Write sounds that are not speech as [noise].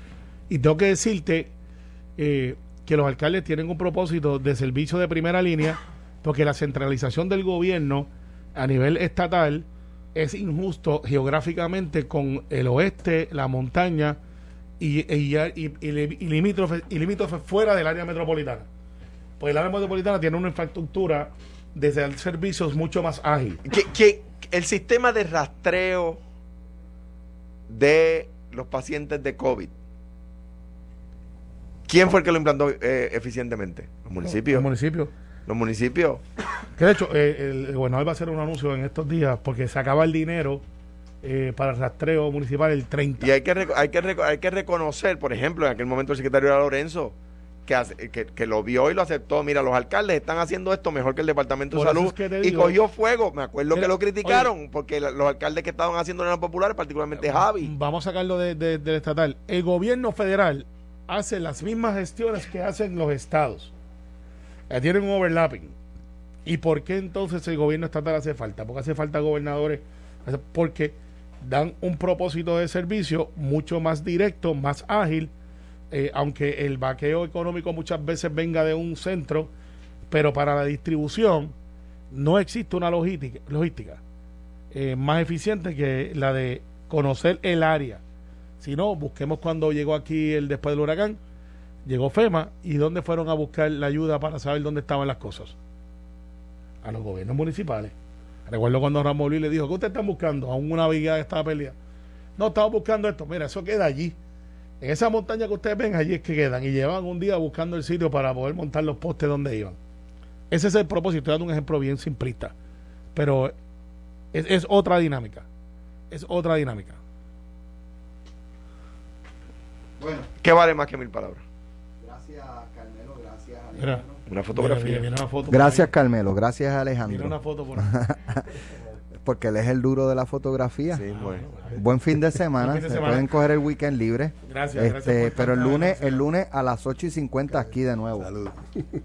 Y tengo que decirte eh, que los alcaldes tienen un propósito de servicio de primera línea, porque la centralización del gobierno a nivel estatal es injusto geográficamente con el oeste, la montaña y, y, y, y li- y limítrofe, y limítrofe fuera del área metropolitana. Pues el área metropolitana tiene una infraestructura de ser- servicios mucho más ágil. que, que el sistema de rastreo de los pacientes de COVID, ¿quién fue el que lo implantó eh, eficientemente? Los municipios. Los municipios. Los municipios. Que de hecho, eh, el, el gobernador va a hacer un anuncio en estos días porque se acaba el dinero eh, para el rastreo municipal el 30. Y hay que, hay, que hay que reconocer, por ejemplo, en aquel momento el secretario era Lorenzo, que, hace- que, que lo vio y lo aceptó. Mira, los alcaldes están haciendo esto mejor que el Departamento Por de Salud. es que te y digo- cogió fuego. Me acuerdo Mira, que lo criticaron, porque la- los alcaldes que estaban haciendo eran populares, particularmente Javi. Vamos a sacarlo de- de- del estatal. El gobierno federal hace las mismas gestiones que hacen los estados. Ya tienen un overlapping. ¿Y por qué entonces el gobierno estatal hace falta? Porque hace falta gobernadores. Porque dan un propósito de servicio mucho más directo, más ágil, eh, aunque el vaqueo económico muchas veces venga de un centro, pero para la distribución no existe una logística, logística eh, más eficiente que la de conocer el área. Si no, busquemos cuando llegó aquí el después del huracán, llegó FEMA y dónde fueron a buscar la ayuda para saber dónde estaban las cosas. A los gobiernos municipales. Recuerdo cuando Ramón Luis le dijo, ¿qué ustedes están buscando? A una que estaba peleada. No, estamos buscando esto. Mira, eso queda allí. En esa montaña que ustedes ven, allí es que quedan. Y llevan un día buscando el sitio para poder montar los postes donde iban. Ese es el propósito. Estoy dando un ejemplo bien simplista. Pero es, es otra dinámica. Es otra dinámica. Bueno, ¿Qué vale más que mil palabras? Gracias Carmelo, gracias Mira, Alejandro. Una fotografía. Mira, mira, mira una foto por Gracias. Carmelo, gracias Mira una Alejandro. foto por [laughs] ahí. Porque él es el duro de la fotografía. Sí, bueno. Buen fin de semana. Buen fin de Se semana. pueden coger el weekend libre. Gracias, Este, gracias pero el lunes, el lunes a las 8 y 50 aquí de nuevo.